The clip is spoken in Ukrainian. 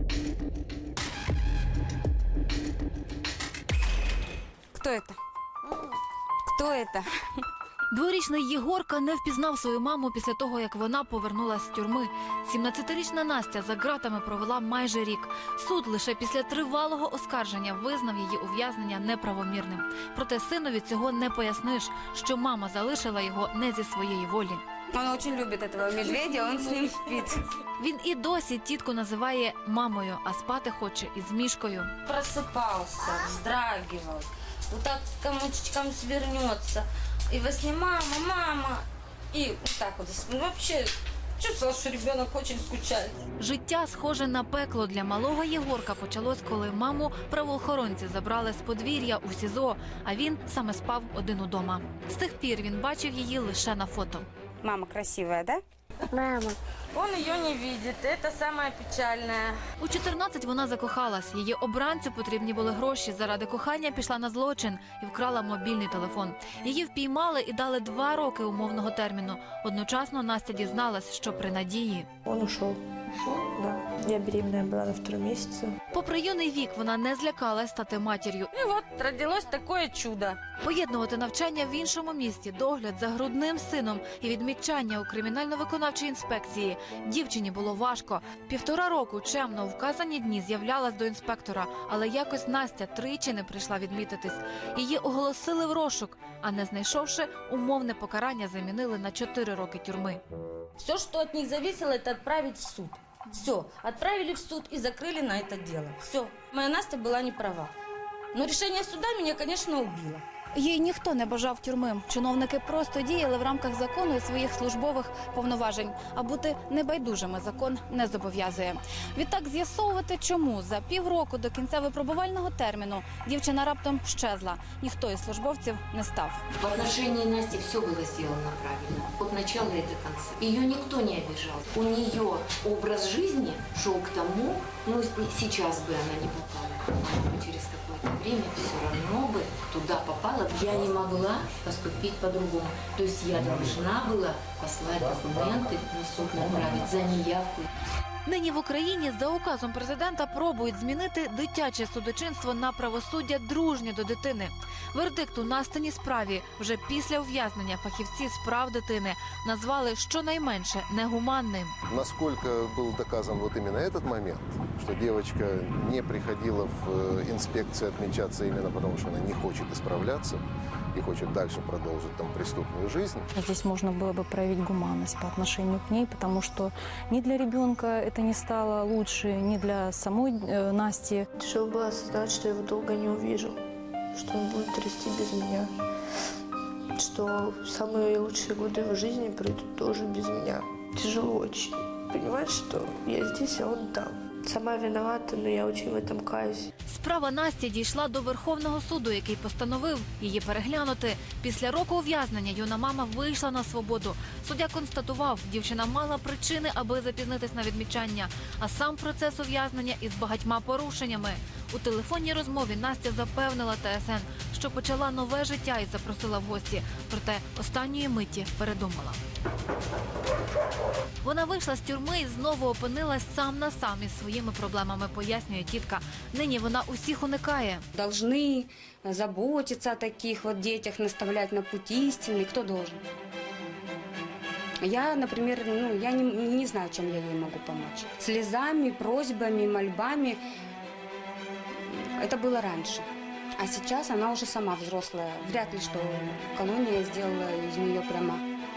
Кто это? Кто это? Дворічний Єгорка не впізнав свою маму після того, як вона повернулася з тюрми. 17-річна Настя за ґратами провела майже рік. Суд лише після тривалого оскарження визнав її ув'язнення неправомірним. Проте синові цього не поясниш, що мама залишила його не зі своєї волі. Вона очень любить. этого медведя, он с ним спит. Він і досі тітку називає мамою, а спати хоче із мішкою. Просипався вздрагивал вот так комочечком свернется. И во сне мама, мама. И вот так вот. засыпал. Вообще чувствовал, что ребенок очень скучает. Життя, схоже на пекло для малого Єгорка, почалось, коли маму правоохоронці забрали з подвір'я у СІЗО, а він саме спав один удома. З тих пір він бачив її лише на фото. Мама красивая, да? Мама, Он ее не видит. Это самое печальное. У 14 вона закохалась. Її обранцю потрібні були гроші. Заради кохання пішла на злочин і вкрала мобільний телефон. Її впіймали і дали два роки умовного терміну. Одночасно Настя дізналась, що при надії. Он ушел. Да. Я беременная была на втором месяце. Попри юний вік, вона не злякалась стати матір'ю. И вот родилось такое чудо. Поєднувати навчання в іншому місті, догляд за грудним сином і відмічання у кримінально-виконавчій інспекції. Дівчині було важко. Півтора року чемно у вказані дні з'являлась до інспектора, але якось Настя тричі не прийшла відмітитись. Її оголосили в розшук, а не знайшовши, умовне покарання замінили на чотири роки тюрми. Все, что от них зависело, это отправить в суд. Все, отправили в суд и закрыли на это дело. Все, моя Настя была не права. Но решение суда меня, конечно, убило. Їй ніхто не бажав тюрми. Чиновники просто діяли в рамках закону і своїх службових повноважень, а бути небайдужими закон не зобов'язує. Відтак з'ясовувати, чому за півроку до кінця випробувального терміну дівчина раптом щезла. Ніхто із службовців не став. В отношении Насті все було зроблено правильно. От начала і до кінця. Її ніхто не обіжав. У неї образ життя шов к тому, ну зараз би вона не попала. Через какое-то все одно би туди попала я не могла поступить по-другому. То есть я должна была послать документы на суд направить за неявку. Нині в Україні за указом президента пробують змінити дитяче судочинство на правосуддя дружнє до дитини. Вердикт у настані справі вже після ув'язнення фахівці справ дитини назвали щонайменше негуманним. Наскільки був доказан вот именно этот момент, що дівчинка не приходила в е, інспекцію відмічатися іменно тому, що вона не хоче справлятися. И хочет дальше продолжить там преступную жизнь, Здесь можно было бы проявить гуманность по отношению к ней, потому что ни для ребенка это не стало лучше, ни для самой э, Насти. тяжело было осознать, что я его долго не увижу, что он будет расти без меня, что самые лучшие годы его жизни пройдут тоже без меня. Тяжело очень понимать, что я здесь, а он там. Сама виновата, но я очень в этом каюсь. Справа Насті дійшла до Верховного суду, який постановив її переглянути. Після року ув'язнення юна мама вийшла на свободу. Суддя констатував, дівчина мала причини, аби запізнитись на відмічання. А сам процес ув'язнення із багатьма порушеннями. У телефонній розмові Настя запевнила ТСН, що почала нове життя і запросила в гості. Проте останньої миті передумала. Вона вийшла з тюрми і знову опинилась сам на сам із своїми проблемами, пояснює тітка. Нині вона усіх уникає. Должны заботиться о таких вот детях, наставлять на пути истинный. Кто должен? Я, наприклад, ну, я не, не знаю, чим я ей можу допомогти. Слізами, просьбами, мольбами. Це було раніше, А зараз вона вже сама взросла. Вряд ли, що колонія зробила з нее прямо